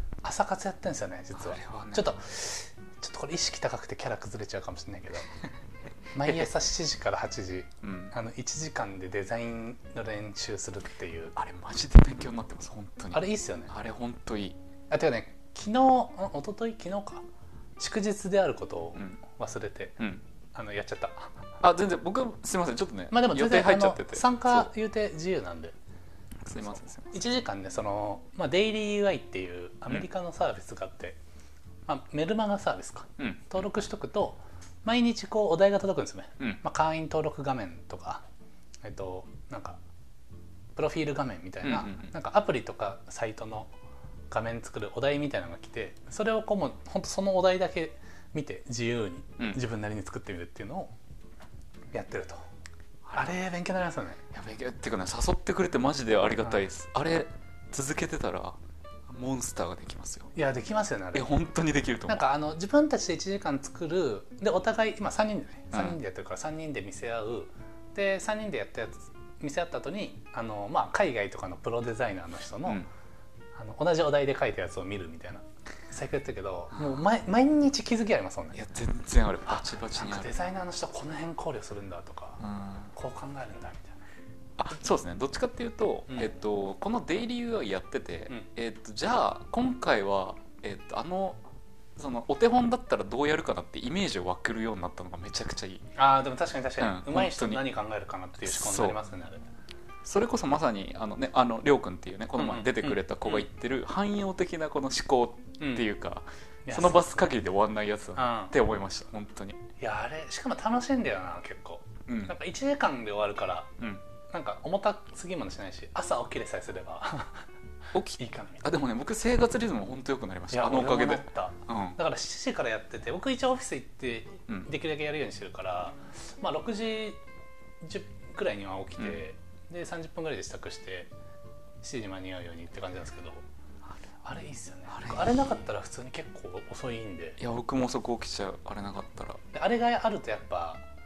朝活やってんすよね実はあれはねちょっとちょっとこれ意識高くてキャラ崩れちゃうかもしれない けど毎朝7時から8時うんあの1時間でデザインの練習するっていうあれマジで勉強になってます本当にあれいいっすよねあれ本当いいあてかね昨日あ一昨日昨日か祝日であることをうん忘れて、うんあのやっちゃったあ全然僕すみませんちょっとね、まあでも予全定然入っちゃってあのて参加言うて自由なんでそうすみませんすいません1時間ねその、まあ、デイリー UI っていうアメリカのサービスがあって、まあ、メルマガサービスかうん登録しとくと毎日こうお題が届くんですよね、うんまあ、会員登録画面とかえっとなんかプロフィール画面みたいな,、うんうんうんなんかアプリとかサイトの画面作るお題みたいなのが来てそれをこうもうほんとそのお題だけ見て自由うんに自分なりに作ってみるっていうのをやってると、あれ勉強になりますよねやべえっていうかね誘ってくれてマジでありがたいです、あれ続けてたらモンスターができますよいやできますよねあえれ本当にできると思なうんかあの自分たちで1時間作るでお互い今3人でねうん3人でやってるから3人で見せ合うで3人でやったやつ見せ合った後にあのまあ海外とかのプロデザイナーの人の,、うんあの同じお題で書いたやつを見るみたいな最近やってるけどもう毎毎日気づきありますもんいねや全然あれバチバチなんにかあデるザイナーの人この辺考慮するんだとかうんあこう考えるんだみたいなそうですねどっちかっていうと、うんえっと、この「デイリー UI」やってて、うんえっと、じゃあ今回は、えっと、あのそのお手本だったらどうやるかなってイメージを分けるようになったのがめちゃくちゃいいあーでも確かに確かうにん上手い人本当何考えるかなっていう思考になりますよねあれそれこそまさにあのねあのりょうくんっていうねこのうんう前ん出てくれた子が言ってる汎用的なこの思考っていうか、うんそのバス限りで終わんないやつだなうんって思いました本当にいやあれしかも楽しいんだよな結構うんなんか1時間で終わるからうんなんか重たすぎもしないし朝起きれさえすれば 起きいいかなみたいあでもね僕生活リズムほんと良くなりましないたあのおかげ俺でも思ったうんだから7時からやってて僕一応オフィス行ってうんできるだけやるようにしてるから、まあ、6時10くらいには起きて、で30分ぐらいで支度して7時間に合うようにって感じなんですけどあれいいっすよねああれれなかったら普通に結構遅いんでいや僕もそこ起きちゃうあれなかったらであれがあるとやっぱ